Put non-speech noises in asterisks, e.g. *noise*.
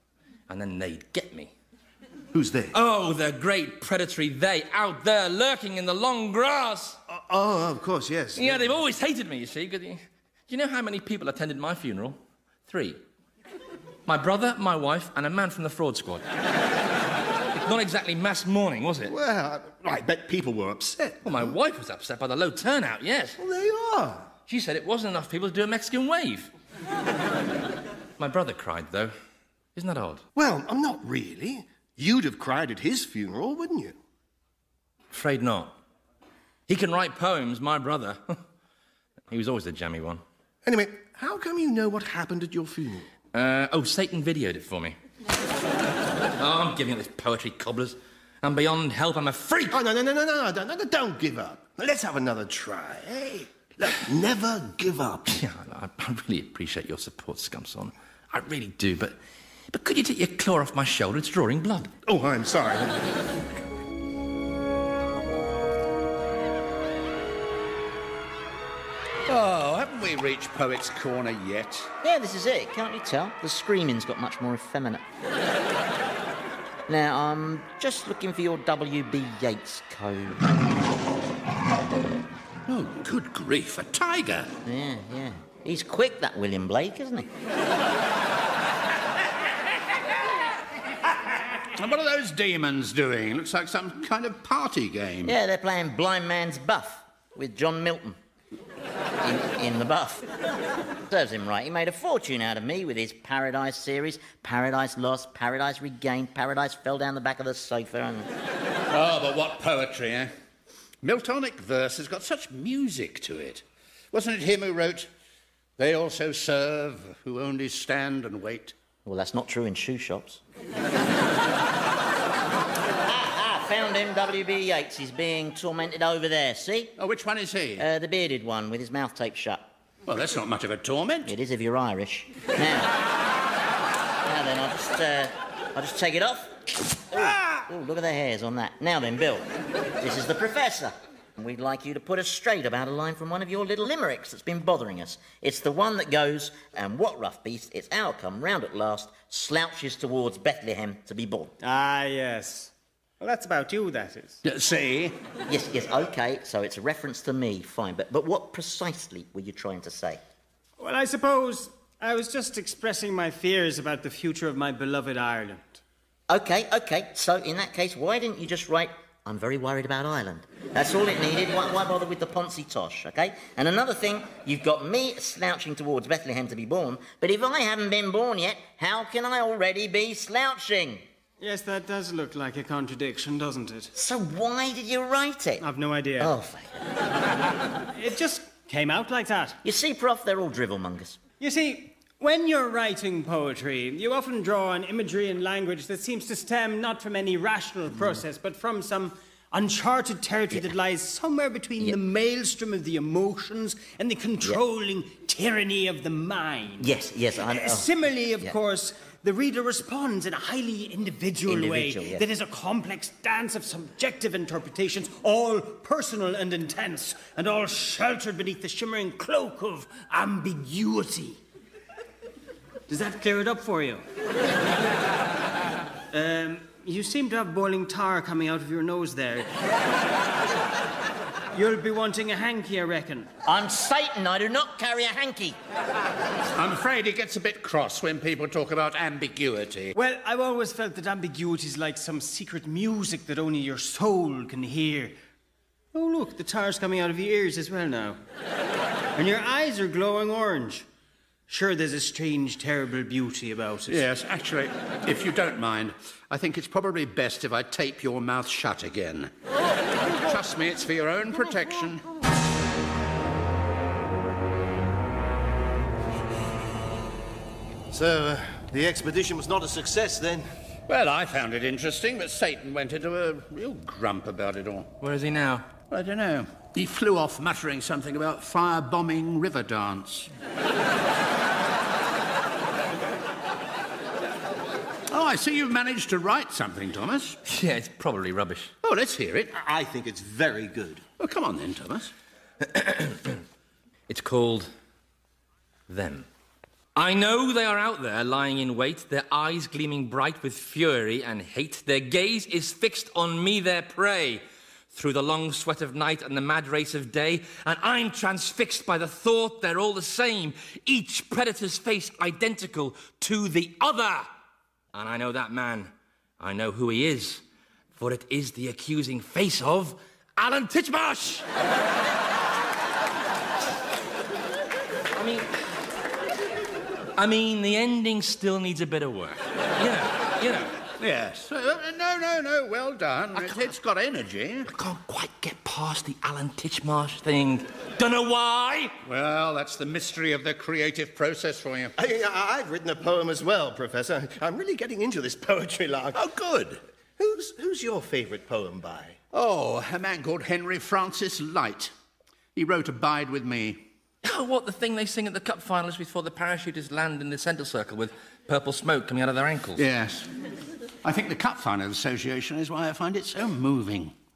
And then they'd get me. Who's they? Oh, the great predatory they out there lurking in the long grass. Oh, oh, of course, yes. Yeah, they've always hated me, you see. Do you know how many people attended my funeral? Three. My brother, my wife, and a man from the fraud squad. Not exactly mass mourning, was it? Well, I bet people were upset. Well, my wife was upset by the low turnout, yes. Well, there you are. She said it wasn't enough people to do a Mexican wave. *laughs* my brother cried, though. Isn't that odd? Well, I'm not really. You'd have cried at his funeral, wouldn't you? Afraid not. He can write poems, my brother. *laughs* he was always the jammy one. Anyway, how come you know what happened at your funeral? Uh, oh, Satan videoed it for me. Oh, I'm giving up this poetry, cobblers. I'm beyond help. I'm a freak. Oh, no, no, no, no, no, don't, no, don't give up. Let's have another try. Hey, look, never give up. *laughs* Yeah, I, I really appreciate your support, Scumspawn. I really do, but but could you take your claw off my shoulder? It's drawing blood. Oh, I'm sorry. Oh, haven't we reached Poets' Corner yet? Yeah, this is it. Can't you tell? The screaming's got much more effeminate. Now, I'm just looking for your W.B. Yeats code. Oh, good grief, a tiger. Yeah, yeah. He's quick, that William Blake, isn't he? And what are those demons doing? Looks like some kind of party game. Yeah, they're playing Blind Man's Buff with John Milton. In, in the buff. Serves him right. He made a fortune out of me with his Paradise series Paradise Lost, Paradise Regained, Paradise Fell Down the Back of the Sofa. And... Oh, but what poetry, eh? Miltonic verse has got such music to it. Wasn't it him who wrote, They also serve who only stand and wait? Well, that's not true in shoe shops. *laughs* ah, ah, found him, W.B. Yeats. He's being tormented over there, see? Oh, which one is he? Uh, the bearded one with his mouth taped shut. well, that's not much of a torment. It is if you're Irish. Now, now then, I'll just, uh, I'll just take it off. Oh, look at the hairs on that. Now then, Bill, this is the professor. We'd like you to put us straight about a line from one of your little limericks that's been bothering us. It's the one that goes, and what rough beast, it's our come round at last, slouches towards Bethlehem to be born. Ah, yes. Well, that's about you, that is. Uh, See? Yes, yes, okay, so it's a reference to me, fine. But, but what precisely were you trying to say? Well, I suppose I was just expressing my fears about the future of my beloved Ireland. Okay, okay. So in that case, why didn't you just write, I'm very worried about Ireland? That's all it needed. Why, why bother with the Ponzi tosh, okay? And another thing, you've got me slouching towards Bethlehem to be born, but if I haven't been born yet, how can I already be slouching? Yes, that does look like a contradiction, doesn't it? So why did you write it? I've no idea. Oh, thank It just came out like that. You see, Prof, they're all drivelmongers. You see, when you're writing poetry, you often draw on imagery and language that seems to stem not from any rational process, but from some uncharted territory that lies somewhere between the maelstrom of the emotions and the controlling tyranny of the mind. Yes, yes, I know. Uh, Similarly, of Yeah. course, the reader responds in a highly individual, Individual, way yes. that is a complex dance of subjective interpretations, all personal and intense, and all sheltered beneath the shimmering cloak of ambiguity. Does that clear it up for you? *laughs* um, you seem to have boiling tar coming out of your nose there. You'll be wanting a hanky, I reckon. I'm Satan, I do not carry a hanky. I'm afraid he gets a bit cross when people talk about ambiguity. Well, I've always felt that ambiguity is like some secret music that only your soul can hear. Oh, look, the tar's coming out of your ears as well now. and your eyes are glowing orange. Sure, there's a strange, terrible beauty about it. Yes, actually, if you don't mind, I think it's probably best if I tape your mouth shut again. Trust me, it's for your own protection. So, uh, The expedition was not a success then. Well, I found it interesting, but Satan went into a real grump about it all. Where is he now? I don't know. He flew off muttering something about firebombing Riverdance. *laughs* oh, I see you've managed to write something, Thomas. *laughs* Yeah, it's probably rubbish. Oh, let's hear it. I think it's very good. Oh, come on then, Thomas. *clears throat* It's called Them. I know they are out there lying in wait, their eyes gleaming bright with fury and hate. Their gaze is fixed on me, their prey, through the long sweat of night and the mad race of day. And I'm transfixed by the thought they're all the same, each predator's face identical to the other. And I know that man. I know who he is, for it is the accusing face of Alan Titchmarsh. I mean, I mean, the ending still needs a bit of work. You know, you know. Yes. Uh, no, no, no. Well done. It, it's got energy. I can't quite get past the Alan Titchmarsh thing. Don't know why. Well, that's the mystery of the creative process for you. I, have written a poem as well, Professor. I'm really getting into this *laughs* poetry lark. Oh, good. Who's, who's your favourite poem by? Oh, a man called Henry Francis Lyte. He wrote Abide with Me. Oh, what, the thing they sing at the cup finals before the parachutists land in the centre circle with purple smoke coming out of their ankles? Yes. I think the Cup Final Association is why I find it so moving.